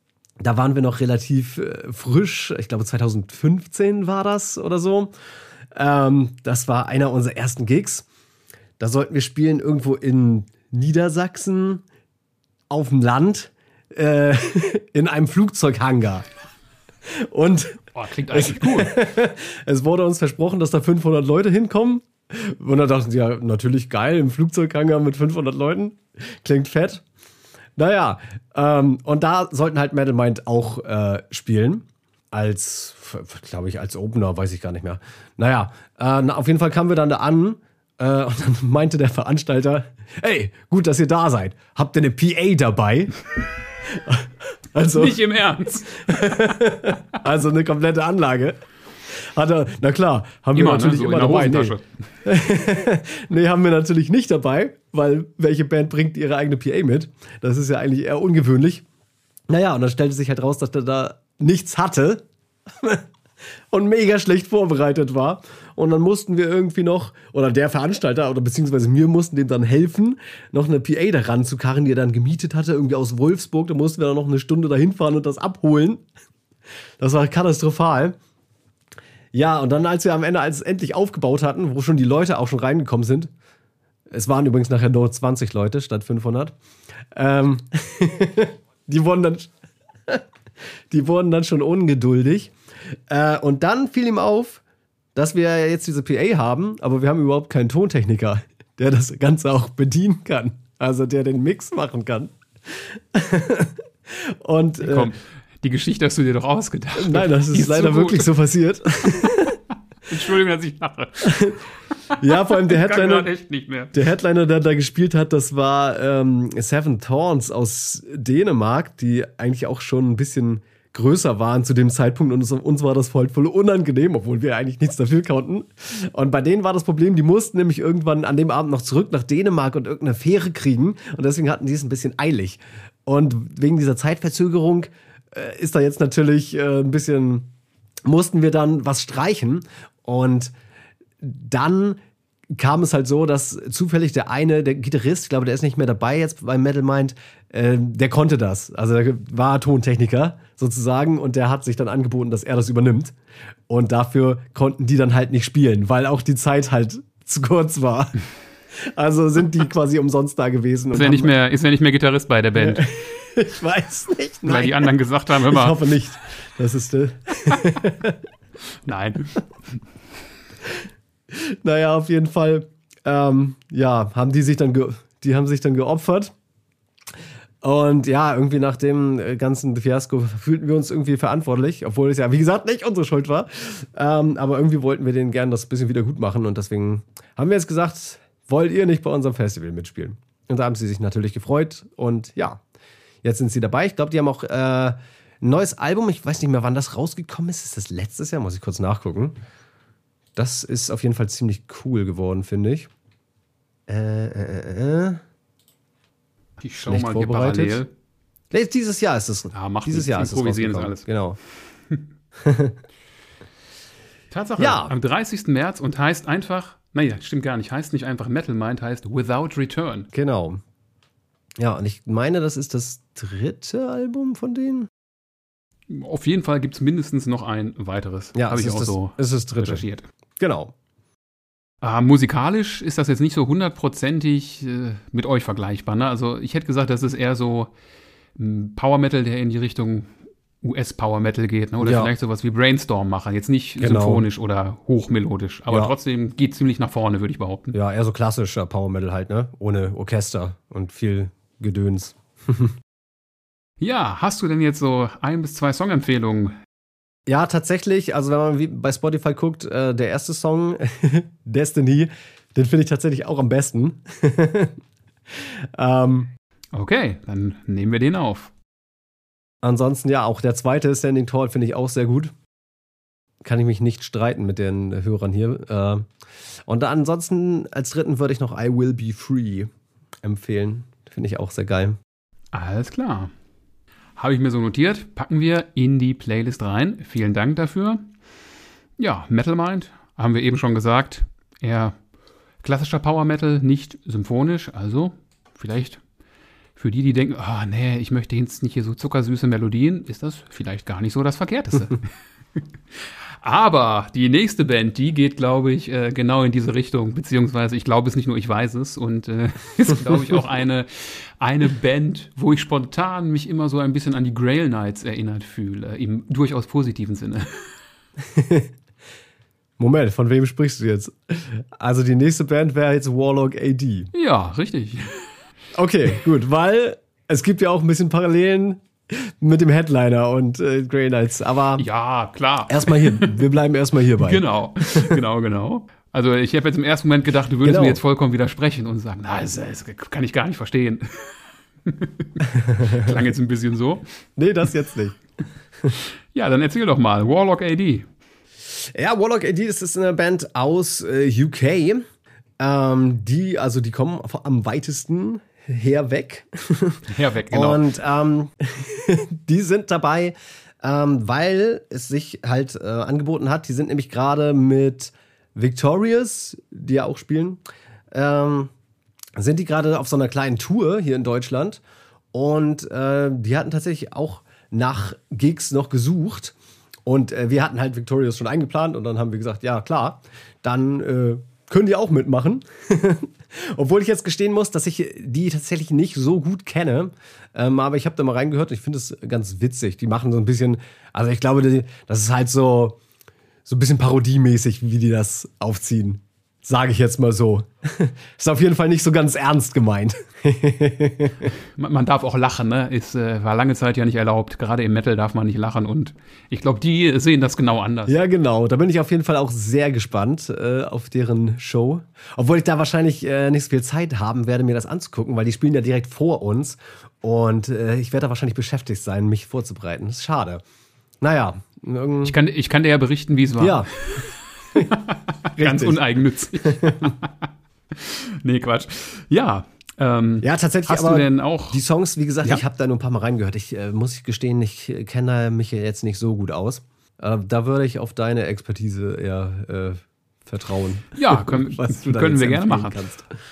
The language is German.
Da waren wir noch relativ äh, frisch. Ich glaube, 2015 war das oder so. Ähm, das war einer unserer ersten Gigs. Da sollten wir spielen irgendwo in Niedersachsen, auf dem Land, äh, in einem Flugzeughangar. Und oh, klingt eigentlich gut. es wurde uns versprochen, dass da 500 Leute hinkommen. Und da dachten sie, ja, natürlich geil, im Flugzeughangar mit 500 Leuten. Klingt fett. Naja, ähm, und da sollten halt Metal Mind auch äh, spielen. Als, glaube ich, als Opener, weiß ich gar nicht mehr. Naja, äh, auf jeden Fall kamen wir dann da an äh, und dann meinte der Veranstalter, hey, gut, dass ihr da seid. Habt ihr eine PA dabei? also, Nicht im Ernst. also eine komplette Anlage. Hat er, na klar, haben wir Immer, natürlich ne? so immer dabei. Nee. Nee, haben wir natürlich nicht dabei, weil welche Band bringt ihre eigene PA mit? Das ist ja eigentlich eher ungewöhnlich. Naja, und dann stellte sich halt raus, dass der da nichts hatte und mega schlecht vorbereitet war. Und dann mussten wir irgendwie noch, oder der Veranstalter, oder beziehungsweise wir mussten dem dann helfen, noch eine PA da ranzukarren, die er dann gemietet hatte, irgendwie aus Wolfsburg. Da mussten wir dann noch eine Stunde dahin fahren und das abholen. Das war katastrophal. Ja, und dann, als wir am Ende, als es endlich aufgebaut hatten, wo schon die Leute auch schon reingekommen sind, es waren übrigens nachher nur 20 Leute statt 500, ähm, die wurden dann, die wurden dann schon ungeduldig. Äh, und dann fiel ihm auf, dass wir jetzt diese PA haben, aber wir haben überhaupt keinen Tontechniker, der das Ganze auch bedienen kann. Also der den Mix machen kann. und äh, Komm, die Geschichte hast du dir doch ausgedacht. nein, das Die ist leider gut. wirklich so passiert. Entschuldigung, dass ich lache. ja, vor allem der Headliner. Der Headliner, der da gespielt hat, das war ähm, Seven Thorns aus Dänemark, die eigentlich auch schon ein bisschen größer waren zu dem Zeitpunkt und uns, war das voll, voll unangenehm, obwohl wir eigentlich nichts dafür konnten. Und bei denen war das Problem, die mussten nämlich irgendwann an dem Abend noch zurück nach Dänemark und irgendeine Fähre kriegen und deswegen hatten die es ein bisschen eilig. Und wegen dieser Zeitverzögerung äh, ist da jetzt natürlich äh, ein bisschen, mussten wir dann was streichen und dann kam es halt so, dass zufällig der eine, der Gitarrist, ich glaube, der ist nicht mehr dabei jetzt beim Metal Mind, äh, der konnte das. Also der war Tontechniker sozusagen und der hat sich dann angeboten, dass er das übernimmt. Und dafür konnten die dann halt nicht spielen, weil auch die Zeit halt zu kurz war. Also sind die quasi umsonst da gewesen. Ist ja nicht mehr, ist nicht mehr Gitarrist bei der Band, ich weiß nicht. weil Nein. die anderen gesagt haben, hör ich hoffe nicht. Das ist äh, nein. Naja, auf jeden Fall, ähm, ja, haben die sich dann, die haben sich dann geopfert. Und ja, irgendwie nach dem äh, ganzen Fiasko fühlten wir uns irgendwie verantwortlich, obwohl es ja, wie gesagt, nicht unsere Schuld war. Ähm, aber irgendwie wollten wir denen gerne das bisschen wieder gut machen und deswegen haben wir jetzt gesagt, wollt ihr nicht bei unserem Festival mitspielen? Und da haben sie sich natürlich gefreut und ja, jetzt sind sie dabei. Ich glaube, die haben auch äh, ein neues Album, ich weiß nicht mehr, wann das rausgekommen ist. Ist das letztes Jahr? Muss ich kurz nachgucken. Das ist auf jeden Fall ziemlich cool geworden, finde ich. Äh, äh, äh, äh. Ich schau Schlecht mal hier vorbereitet. parallel. Nee, dieses Jahr ist es. Ja, macht dieses. Jahr ist es Improvisieren ist alles. Genau. Tatsache, Ja. am 30. März und heißt einfach, naja, stimmt gar nicht, heißt nicht einfach Metal Mind, heißt Without Return. Genau. Ja, und ich meine, das ist das dritte Album von denen. Auf jeden Fall gibt es mindestens noch ein weiteres. Ja, habe es ich ist auch das, so es ist das dritte. recherchiert. Genau. Ah, musikalisch ist das jetzt nicht so hundertprozentig äh, mit euch vergleichbar. Ne? Also ich hätte gesagt, das ist eher so m, Power Metal, der in die Richtung US Power Metal geht. Ne? Oder Ja. vielleicht sowas wie Brainstorm machen. Jetzt nicht Genau. symphonisch oder hochmelodisch. Aber Ja. trotzdem geht ziemlich nach vorne, würde ich behaupten. Ja, eher so klassischer Power Metal halt, ne? Ohne Orchester und viel Gedöns. Ja, hast du denn jetzt so ein bis zwei Songempfehlungen? Ja, tatsächlich, also wenn man wie bei Spotify guckt, äh, der erste Song, Destiny, den finde ich tatsächlich auch am besten. ähm, Okay, dann nehmen wir den auf. ansonsten, ja, auch der zweite Standing Tall finde ich auch sehr gut. Kann ich mich nicht streiten mit den Hörern hier. Äh, und ansonsten als dritten würde ich noch I Will Be Free empfehlen. Finde ich auch sehr geil. Alles klar. Habe ich mir so notiert, packen wir in die Playlist rein. Vielen Dank dafür. Ja, Metal Mind, haben wir eben schon gesagt, eher klassischer Power Metal, nicht symphonisch. Also vielleicht für die, die denken, ah nee, ich möchte jetzt nicht hier so zuckersüße Melodien, ist das vielleicht gar nicht so das Verkehrteste. Aber die nächste Band, die geht, glaube ich, äh, genau in diese Richtung. Beziehungsweise, ich glaube es nicht nur, ich weiß es. Und äh, ist, glaube ich, auch eine, eine Band, wo ich spontan mich immer so ein bisschen an die Grail Knights erinnert fühle. Im durchaus positiven Sinne. Moment, von wem sprichst du jetzt? Also die nächste Band wäre jetzt Warlock AD. Ja, richtig. Okay, gut, weil es gibt ja auch ein bisschen Parallelen mit dem Headliner und äh, Grey Knights. Aber Ja, klar. erstmal hier, wir bleiben erstmal hierbei. Genau, genau, genau. Also ich habe jetzt im ersten Moment gedacht, du würdest Genau. mir jetzt vollkommen widersprechen und sagen, na, das, das kann ich gar nicht verstehen. Klang jetzt ein bisschen so. Nee, das jetzt nicht. Ja, dann erzähl doch mal. Warlock AD. Ja, Warlock AD, das ist eine Band aus äh, UK. Ähm, die, also die kommen am weitesten herweg. Herweg, genau. Und ähm, die sind dabei, ähm, weil es sich halt äh, angeboten hat. Die sind nämlich gerade mit Victorious, die ja auch spielen, ähm, sind die gerade auf so einer kleinen Tour hier in Deutschland. Und äh, die hatten tatsächlich auch nach Gigs noch gesucht. Und äh, wir hatten halt Victorious schon eingeplant und dann haben wir gesagt, ja klar, dann äh, können die auch mitmachen. Obwohl ich jetzt gestehen muss, dass ich die tatsächlich nicht so gut kenne. Ähm, aber ich habe da mal reingehört und ich finde es ganz witzig. Die machen so ein bisschen, also ich glaube, das ist halt so, so ein bisschen parodiemäßig, wie die das aufziehen. Sage ich jetzt mal so. Ist auf jeden Fall nicht so ganz ernst gemeint. man, darf auch lachen, ne? Ist, äh, war lange Zeit ja nicht erlaubt. Gerade im Metal darf man nicht lachen und ich glaube, die sehen das genau anders. Ja, genau. Da bin ich auf jeden Fall auch sehr gespannt äh, auf deren Show. Obwohl ich da wahrscheinlich äh, nicht so viel Zeit haben werde, mir das anzugucken, weil die spielen ja direkt vor uns und äh, ich werde da wahrscheinlich beschäftigt sein, mich vorzubereiten. Das ist schade. Naja. Ich kann, ich kann dir ja berichten, wie es war. Ja. Ganz uneigennützig. nee, Quatsch. Ja. Ähm, ja, tatsächlich. Hast du denn auch die Songs? Wie gesagt, ja. ich habe da nur ein paar Mal reingehört. Ich äh, muss ich gestehen, ich kenne mich jetzt nicht so gut aus. Äh, da würde ich auf deine Expertise eher äh, vertrauen. Ja, können, können wir gerne machen. Kannst.